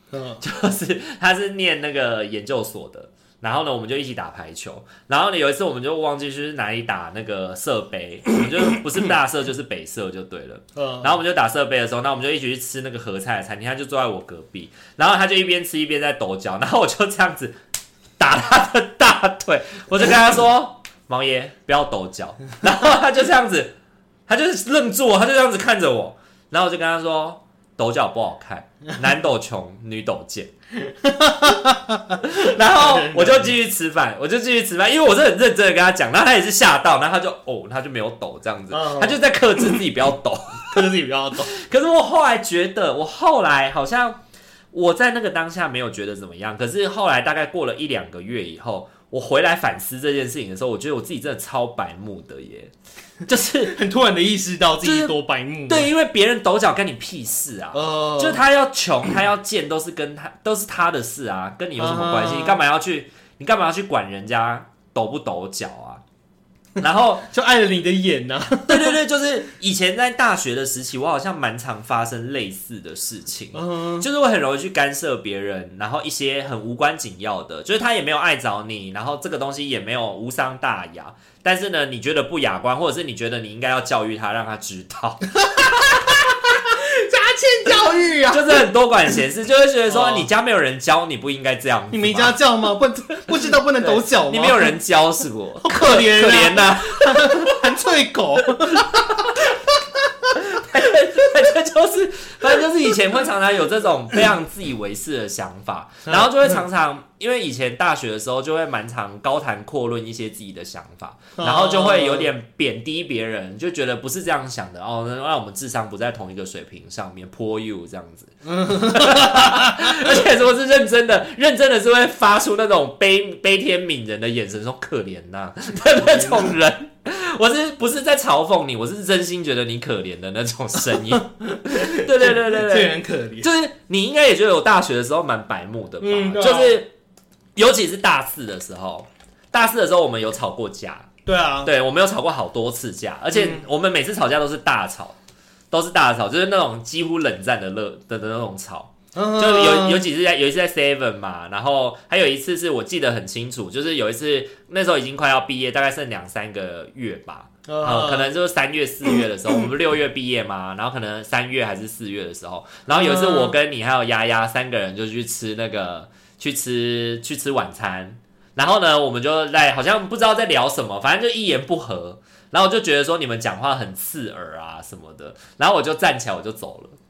嗯就是他是念那个研究所的。然后呢，我们就一起打排球。然后呢，有一次我们就忘记去哪里打那个社杯，我们就不是大社就是北社就对了。嗯，然后我们就打设备的时候，那我们就一起去吃那个合菜的餐厅，他就坐在我隔壁，然后他就一边吃一边在抖脚， 然后我就这样子打他的大腿，我就跟他说：“毛爷，不要抖脚。”然后他就这样子，他就是愣住我，他就这样子看着我，然后我就跟他说：“抖脚不好看，男抖穷，女抖贱。” 然后我就继续吃饭，我就继续吃饭，因为我是很认真的跟他讲，然后他也是吓到，然后他就哦，他就没有抖这样子嗯，他就在克制自己不要抖。克制自己比较懂。可是我后来觉得，我后来好像我在那个当下没有觉得怎么样，可是后来大概过了一两个月以后，我回来反思这件事情的时候，我觉得我自己真的超白目的耶，就是很突然的意识到自就己是多白目。，啊对，因为别人抖脚干你屁事啊。呃，就是他要穷，他要贱，都是跟他都是他的事啊，跟你有什么关系？啊你干嘛要去？你干嘛要去管人家抖不抖脚啊？然后就碍了你的眼呐。对对对，就是以前在大学的时期，我好像蛮常发生类似的事情，嗯就是我很容易去干涉别人，然后一些很无关紧要的，就是他也没有碍着你，然后这个东西也没有无伤大雅，但是呢，你觉得不雅观，或者是你觉得你应该要教育他，让他知 道，家欠教育啊！就是很多管闲事，就会觉得说哦你家没有人教，你不应该这样子嘛，你没家教吗？不不知道不能抖脚吗？。你没有人教是 我好可怜、啊，可怜呐、含脆狗，这就是，反正就是以前会常常有这种非常自以为是的想法，嗯然后就会常常，因为以前大学的时候就会蛮常高谈阔论一些自己的想法，哦然后就会有点贬低别人，就觉得不是这样想的哦，那那我们智商不在同一个水平上面，poor you 这样子。而且如果是认真的，认真的是会发出那种悲悲天悯人的眼神，说可怜呐、 的那种人。我是不是在嘲讽你？我是真心觉得你可怜的那种声音。 对对对对对，这也很可怜。就是你应该也觉得我大学的时候蛮白目的吧？嗯对啊就是尤其是大四的时候，大四的时候我们有吵过架，对啊，对我们有吵过好多次架，而且嗯我们每次吵架都是大吵，都是大吵，就是那种几乎冷战的乐的的那种吵。就就有嗯有几次在有一次在 Seven 嘛，然后还有一次是我记得很清楚，就是有一次那时候已经快要毕业，大概剩两三个月吧，嗯呃，可能就是三月、四月的时候，我们不是六月毕业嘛，然后可能三月还是四月的时候，然后有一次我跟你还有丫丫三个人就去吃那个去吃去吃晚餐，然后呢，我们就在好像不知道在聊什么，反正就一言不合，然后我就觉得说你们讲话很刺耳啊什么的，然后我就站起来我就走了，